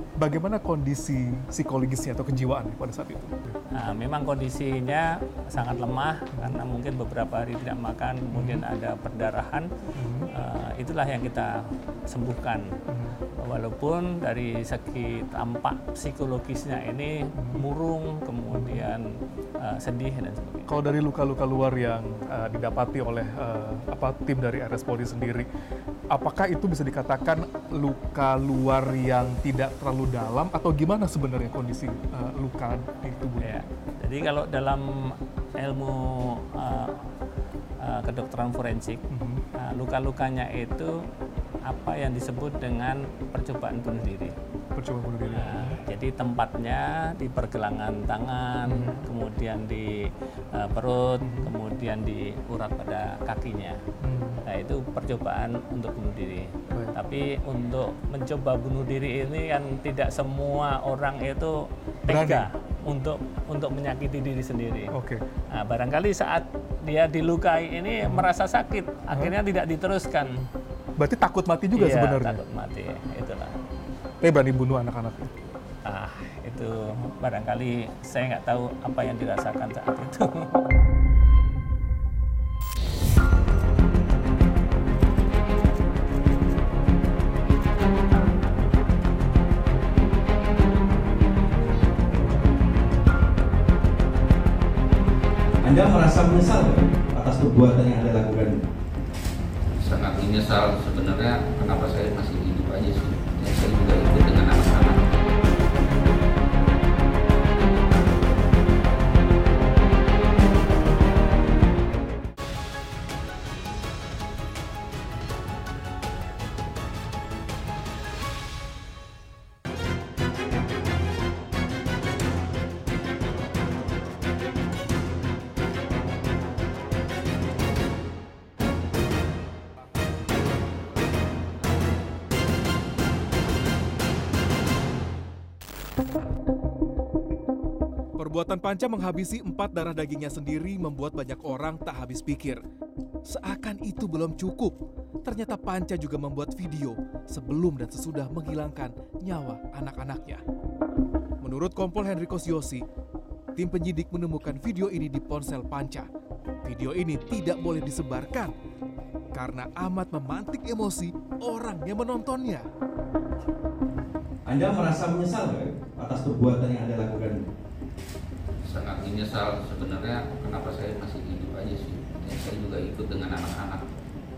bagaimana kondisi psikologisnya atau kejiwaan pada saat itu? Nah, memang kondisinya sangat lemah karena mungkin beberapa hari tidak makan, kemudian hmm. ada perdarahan. Hmm. Uh, itulah yang kita sembuhkan. Hmm. Walaupun dari segi tampak psikologisnya ini murung, kemudian uh, sedih dan sebagainya. Kalau dari luka-luka luar yang uh, didapati oleh uh, apa tim dari RS Polri sendiri, apakah itu bisa dikatakan luka luar yang tidak terlalu dalam atau gimana sebenarnya kondisi uh, luka di tubuh? Ya. Jadi kalau dalam ilmu uh, uh, kedokteran forensik, mm -hmm. uh, luka-lukanya itu apa yang disebut dengan percobaan bunuh diri. Percobaan bunuh diri. Nah, jadi tempatnya di pergelangan tangan, hmm. kemudian di uh, perut, hmm. kemudian di urat pada kakinya. Hmm. Nah itu percobaan untuk bunuh diri. Baik. Tapi untuk mencoba bunuh diri ini kan tidak semua orang itu tega untuk untuk menyakiti diri sendiri. Oke. Okay. Nah, barangkali saat dia dilukai ini hmm. merasa sakit, akhirnya hmm. tidak diteruskan. Berarti takut mati juga iya, sebenarnya. takut mati, itulah. Tapi berani bunuh anak-anak Ah, itu barangkali saya nggak tahu apa yang dirasakan saat itu. Anda merasa menyesal atas perbuatan yang Anda lakukan? sangat menyesal sebenarnya kenapa Perbuatan Panca menghabisi empat darah dagingnya sendiri membuat banyak orang tak habis pikir. Seakan itu belum cukup, ternyata Panca juga membuat video sebelum dan sesudah menghilangkan nyawa anak-anaknya. Menurut Kompol Henrikos Yosi, tim penyidik menemukan video ini di ponsel Panca. Video ini tidak boleh disebarkan karena amat memantik emosi orang yang menontonnya. Anda merasa menyesal atas perbuatan yang Anda lakukan? Sangat menyesal sebenarnya kenapa saya masih hidup aja sih. Ya, saya juga ikut dengan anak-anak.